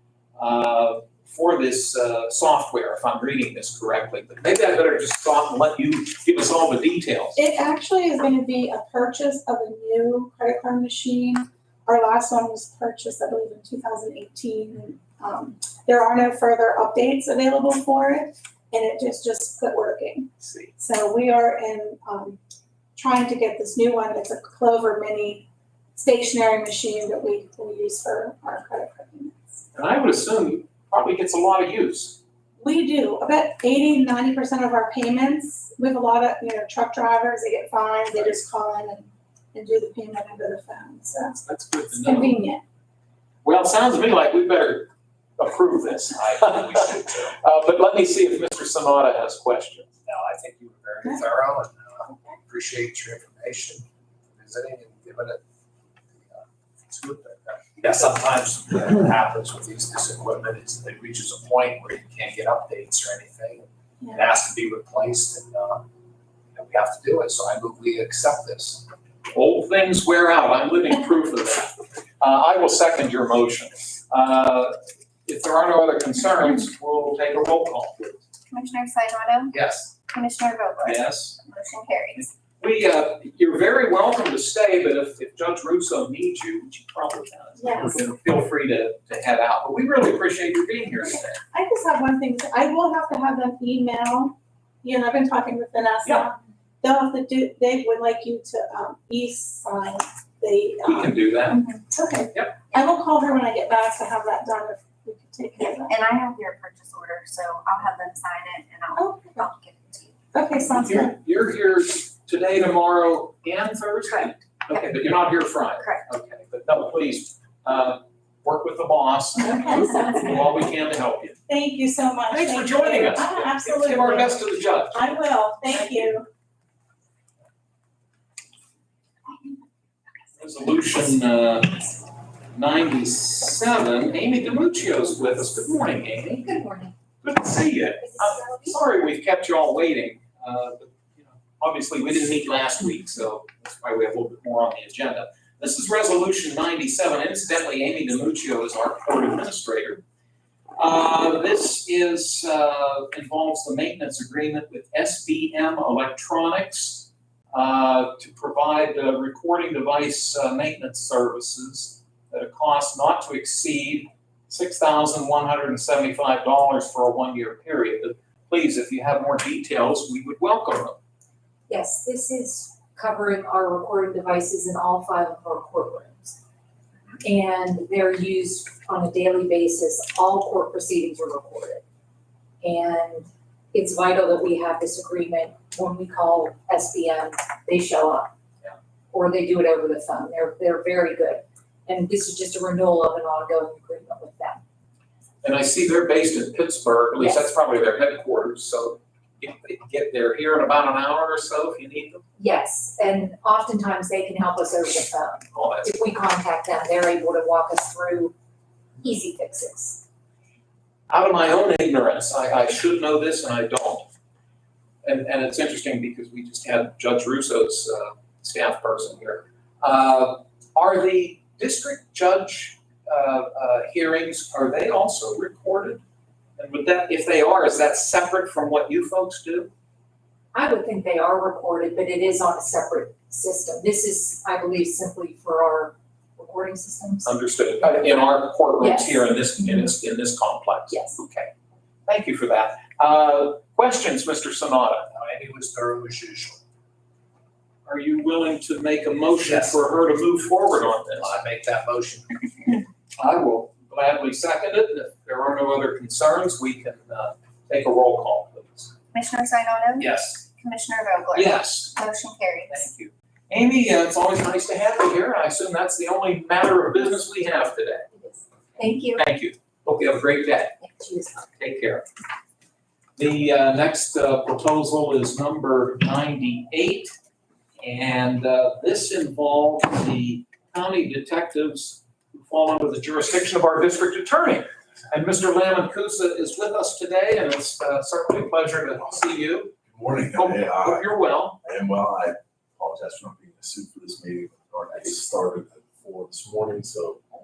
uh, for this uh, software, if I'm reading this correctly. But maybe I better just stop and let you give us all the details. It actually is gonna be a purchase of a new credit card machine. Our last one was purchased, I believe, in two thousand eighteen. Um, there are no further updates available for it, and it just, just quit working. Let's see. So we are in, um, trying to get this new one, it's a Clover Mini stationary machine that we will use for our credit card payments. And I would assume it probably gets a lot of use. We do, about 80, 90 percent of our payments, we have a lot of, you know, truck drivers, they get fined, they just call in and, and do the payment over the phone, so That's, that's good it's to know. convenient. Well, it sounds to me like we better approve this. I think we should too. Uh, but let me see if Mr. Sanada has questions. No, I think you were very thorough and uh, appreciate your information, visiting and giving it the uh, scoop. that, uh, Yeah, sometimes what happens with these, this equipment is that it reaches a point where you can't get updates or anything. It Yeah. has to be replaced and, uh, and we have to do it, so I move we accept this. Old things wear out. I'm living proof of that. Uh, I will second your motion. Uh, if there are no other concerns, we'll take a roll call. Commissioner Sinata, Yes. Um, Commissioner Vogler? Yes? Motion carries. We, uh, you're very welcome to stay, but if, if Judge Russo needs you, which he probably does, Yes, then feel free to, to head out. But we really appreciate you being here today. I just have one thing, I will have to have them email, you know, I've been talking with Yeah. Vanessa. They'll have to do, they would like you to, um, e-sign the, We um, can do that. okay. I will call her when I get back to have that done if we could take care of that. And I have your purchase order, so I'll have them sign it and I'll, Oh, I'll give it to you. okay, sounds good. You're, you're here today, tomorrow, and Thursday? Okay, but you're not here Friday? Correct. Okay, but no, please, uh, work with the boss, Okay, sounds do good. all we can to help you. Thank you so much. Thanks for Thank joining you. us. Ah, Give our Absolutely. best to the judge. I will, thank you. Resolution, uh, ninety-seven, Amy DiMuccio's with us. Good morning, Amy. Good morning. Good to see you. Uh, Sorry we've kept you all waiting, uh, but, you know, obviously, we didn't meet last week, so that's why we have a little bit more on the agenda. This is Resolution ninety-seven, incidentally, Amy DiMuccio is our court administrator. Uh, this is, uh, involves the maintenance agreement with SBM Electronics, uh, to provide, uh, recording device, uh, maintenance services at a cost not to exceed six thousand one hundred and seventy-five dollars for a one-year period. The please, if you have more details, we would welcome them. Yes, this is covering our recording devices in all five of our courtrooms. And they're used on a daily basis, all court proceedings are recorded. And it's vital that we have this agreement, when we call SBM, they show up. Yeah. Or they do it over the phone, they're, they're very good. And this is just a renewal of an ongoing agreement with them. And I see they're based in Pittsburgh, at least Yes. that's probably their headquarters, so if they can get there here in about an hour or so if you need them. Yes, and oftentimes they can help us over the phone. All that's, if we contact them, they're able to walk us through easy fixes. out of my own ignorance, I, I should know this and I don't. And, and it's interesting because we just had Judge Russo's, uh, staff person here. Uh, are the district judge, uh, uh, hearings, are they also recorded? And would that, if they are, is that separate from what you folks do? I would think they are recorded, but it is on a separate system. This is, I believe, simply for our recording systems. Understood. Uh, In our courtrooms Yes. here in this, in this, in this complex? Yes. Okay. Thank you for that. Uh, Questions, Mr. Sanada? Now, Amy was thorough as usual. Are you willing to make a motion Yes. for her to move forward on this? I make that motion. I will gladly second it. If there are no other concerns, we can uh, take a roll call, please. Commissioner Sinata, Yes. Commissioner Vogler? Yes. Motion carries. Thank you. Amy, uh, it's always nice to have you here. I assume that's the only matter of business we have today. Thank you. Thank you. Hope you have a great day. Cheers. Take care. The uh, next uh, proposal is number 98, and uh, this involves the county detectives who fall under the jurisdiction of our district attorney. And Mr. Lamon Kusa is with us today, and it's uh, certainly a pleasure to see you. Good morning, Hope Hey, hope I you're well. am well. I apologize for not being in the suit for this meeting. Our next started at four this morning, so